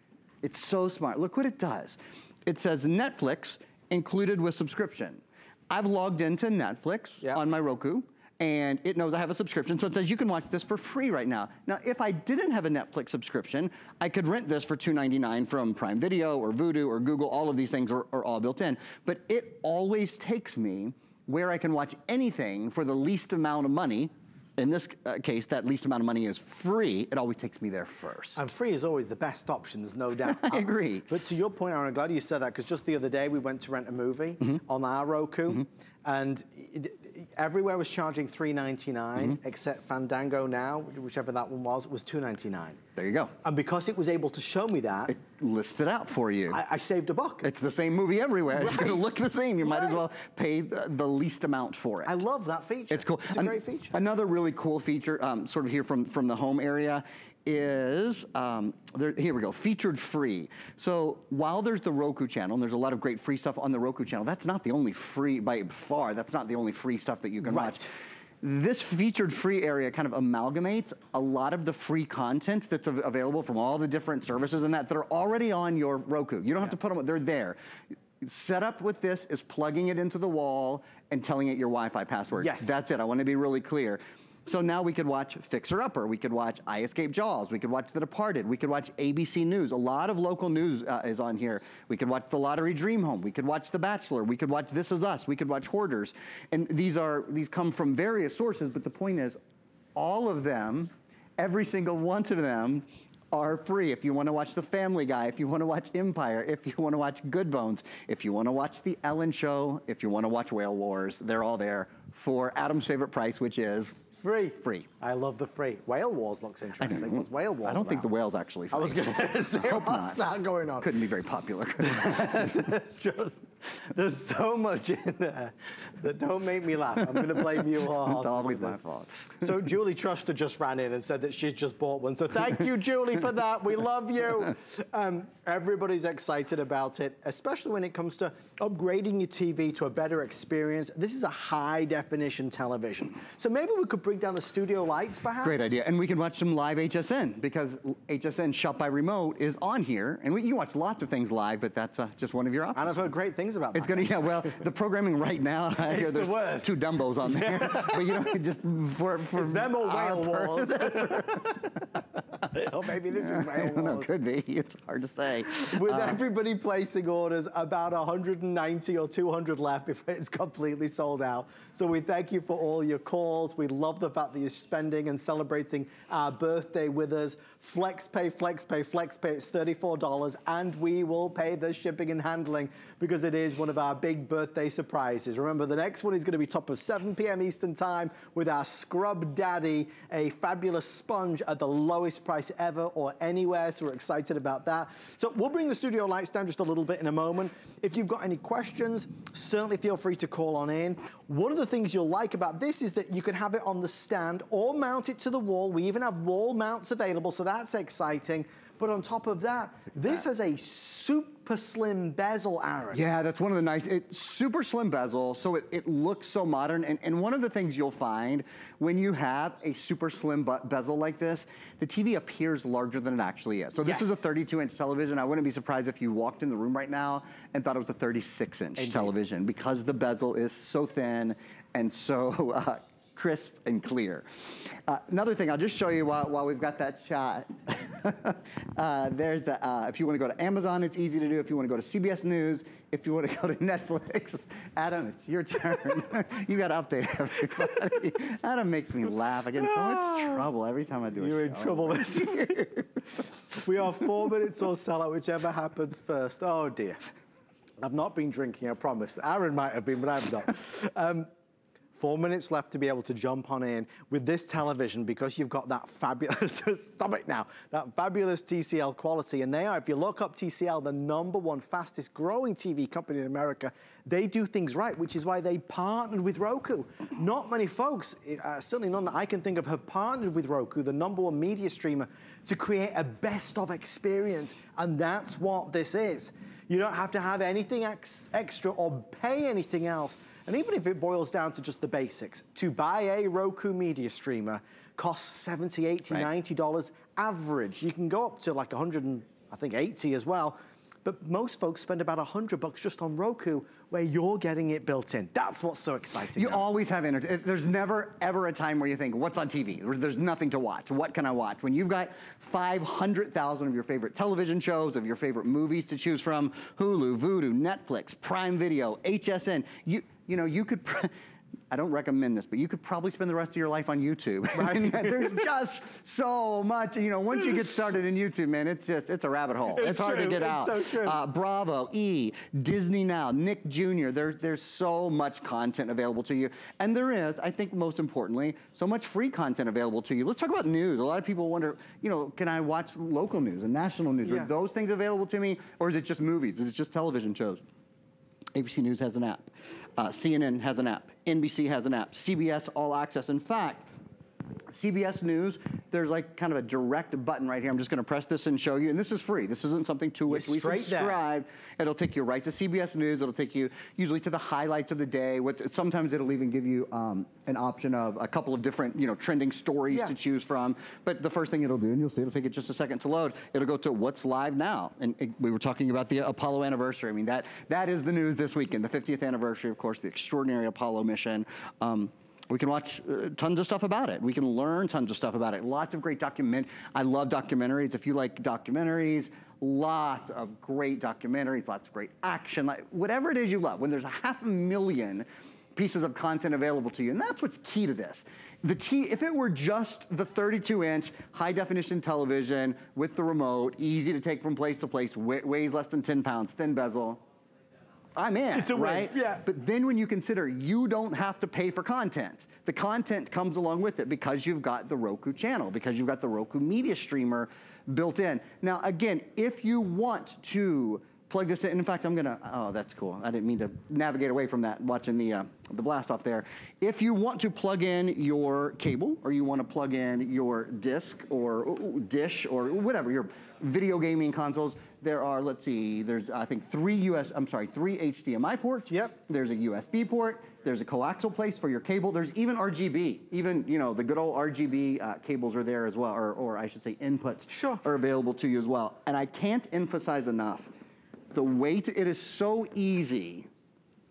It's so smart. Look what it does. It says Netflix included with subscription. I've logged into Netflix Yeah. on my Roku and it knows I have a subscription, so it says you can watch this for free right now. Now, if I didn't have a Netflix subscription, I could rent this for $2.99 from Prime Video or Vudu or Google. All of these things are, are all built in. But it always takes me where I can watch anything for the least amount of money. In this uh, case, that least amount of money is free. It always takes me there first. And free is always the best option, there's no doubt. I agree. But to your point, Aaron, I'm glad you said that because just the other day we went to rent a movie Mm-hmm. on our Roku, and it- everywhere was charging $3.99 Mm-hmm. except Fandango now, whichever that one was, was $2.99. there you go. And because it was able to show me that, It lists it out for you. I, I saved a buck. it's the same movie everywhere. It's going to look the same. You might as well pay the, the least amount for it. I love that feature. It's cool. It's a An- great feature. Another really cool feature, um, sort of here from, from the home area, is um, there, here we go, featured free. So while there's the Roku channel, and there's a lot of great free stuff on the Roku channel, that's not the only free, by far, that's not the only free stuff that you can Right. watch. This featured free area kind of amalgamates a lot of the free content that's available from all the different services and that that are already on your Roku. You don't have to put them, they're there. Set up with this is plugging it into the wall and telling it your Wi-Fi password. Yes. That's it. I want to be really clear. So now we could watch Fixer Upper, we could watch I Escape Jaws, we could watch The Departed, we could watch ABC News. A lot of local news uh, is on here. We could watch The Lottery Dream Home, we could watch The Bachelor, we could watch This Is Us, we could watch Hoarders. And these are these come from various sources, but the point is all of them, every single one of them are free. If you want to watch The Family Guy, if you want to watch Empire, if you want to watch Good Bones, if you want to watch The Ellen Show, if you want to watch Whale Wars, they're all there for Adam's favorite price, which is Free. Free. I love the free. Whale Wars looks interesting. What's Whale Wars I don't think the about? whale's actually free. I was going to say, what's not. that going on? Couldn't be very popular. There's just, there's so much in there that don't make me laugh. I'm going to blame you all. it's always my fault. So Julie Truster just ran in and said that she's just bought one. So thank you, Julie, for that. We love you. Um, everybody's excited about it, especially when it comes to upgrading your TV to a better experience. This is a high definition television. So maybe we could bring down the studio lights, perhaps? Great idea. And we can watch some live HSN because HSN Shop by Remote is on here. And we, you watch lots of things live, but that's uh, just one of your options. And I've heard great things about that. It's gonna, yeah, well, the programming right now, I hear the there's worst. two Dumbos on there. but you know, just for, for It's them or Whale Wars. or maybe this is I Whale don't know, could be. It's hard to say. With everybody placing orders, about 190 or 200 left before it's completely sold out. So we thank you for all your calls. We love the fact that you're spending and celebrating our birthday with us. FlexPay, FlexPay, FlexPay, it's $34 and we will pay the shipping and handling because it is one of our big birthday surprises. Remember, the next one is going to be top of 7 p.m. Eastern Time with our Scrub Daddy, a fabulous sponge at the lowest price ever or anywhere. So we're excited about that. So we'll bring the studio lights down just a little bit in a moment. If you've got any questions, certainly feel free to call on in. One of the things you'll like about this is that you can have it on the stand or mount it to the wall. We even have wall mounts available, so that's exciting. But on top of that, this has a super slim bezel, Aaron. Yeah, that's one of the nice, it's super slim bezel, so it, it looks so modern. And, and one of the things you'll find when you have a super slim bezel like this, the TV appears larger than it actually is. So this is a 32 inch television. I wouldn't be surprised if you walked in the room right now and thought it was a 36 inch Indeed. television because the bezel is so thin and so uh, crisp and clear. Uh, another thing, I'll just show you while, while we've got that shot. uh, there's the, uh, if you want to go to Amazon, it's easy to do. If you want to go to CBS News, if you want to go to Netflix, Adam, it's your turn. you got to update everybody. Adam makes me laugh. I get in so much trouble every time I do a You're in trouble, Mr. we are four minutes or sell out, whichever happens first. Oh dear. I've not been drinking, I promise. Aaron might have been, but I've not. Um, four minutes left to be able to jump on in with this television because you've got that fabulous, stop it now, that fabulous TCL quality. And they are, if you look up TCL, the number one fastest growing TV company in America, they do things right, which is why they partnered with Roku. Not many folks, uh, certainly none that I can think of, have partnered with Roku, the number one media streamer, to create a best of experience. And that's what this is. You don't have to have anything ex extra or pay anything else and even if it boils down to just the basics, to buy a Roku media streamer costs 70, 80, right. $90 average. You can go up to like 100 and I think 80 as well. But most folks spend about 100 bucks just on Roku where you're getting it built in. That's what's so exciting. You now. always have entertainment. Eh, there's never ever a time where you think, what's on TV? There's nothing to watch. What can I watch? When you've got 500,000 of your favorite television shows, of your favorite movies to choose from, Hulu, Vudu, Netflix, Prime Video, HSN, you, you know, you could, I don't recommend this, but you could probably spend the rest of your life on YouTube. Right? There's just so much, you know, once you get started in YouTube, man, it's just, it's a rabbit hole. It's, it's hard true. to get it's out. So true. Uh, Bravo, E, Disney Now, Nick Jr., there, there's so much content available to you. And there is, I think most importantly, so much free content available to you. Let's talk about news. A lot of people wonder, you know, can I watch local news and national news? Yeah. Are those things available to me? Or is it just movies? Is it just television shows? ABC News has an app. Uh, CNN has an app. NBC has an app. CBS All Access. In fact, CBS News, there's like kind of a direct button right here. I'm just going to press this and show you. And this is free. This isn't something to which we subscribe. It'll take you right to CBS News. It'll take you usually to the highlights of the day. What, sometimes it'll even give you um, an option of a couple of different, you know, trending stories yeah. to choose from. But the first thing it'll do, and you'll see, it'll take it just a second to load. It'll go to what's live now. And it, we were talking about the Apollo anniversary. I mean, that that is the news this weekend. The 50th anniversary, of course, the extraordinary Apollo mission. Um, we can watch uh, tons of stuff about it. We can learn tons of stuff about it. Lots of great document. I love documentaries. If you like documentaries, lots of great documentaries, lots of great action, like, whatever it is you love. When there's a half a million pieces of content available to you, and that's what's key to this. The T, if it were just the 32-inch high-definition television with the remote, easy to take from place to place, weighs less than 10 pounds, thin bezel, I'm in, it's a right? Win. Yeah. But then when you consider you don't have to pay for content, the content comes along with it because you've got the Roku channel, because you've got the Roku media streamer built in. Now, again, if you want to plug this in, in fact, I'm gonna, oh, that's cool. I didn't mean to navigate away from that watching the, uh, the blast off there. If you want to plug in your cable or you want to plug in your disc or dish or whatever, your video gaming consoles, there are, let's see, there's, I think, three US, I'm sorry, three HDMI ports. Yep. There's a USB port. There's a coaxial place for your cable. There's even RGB. Even, you know, the good old RGB uh, cables are there as well, or, or I should say inputs sure. are available to you as well. And I can't emphasize enough, the way to, it is so easy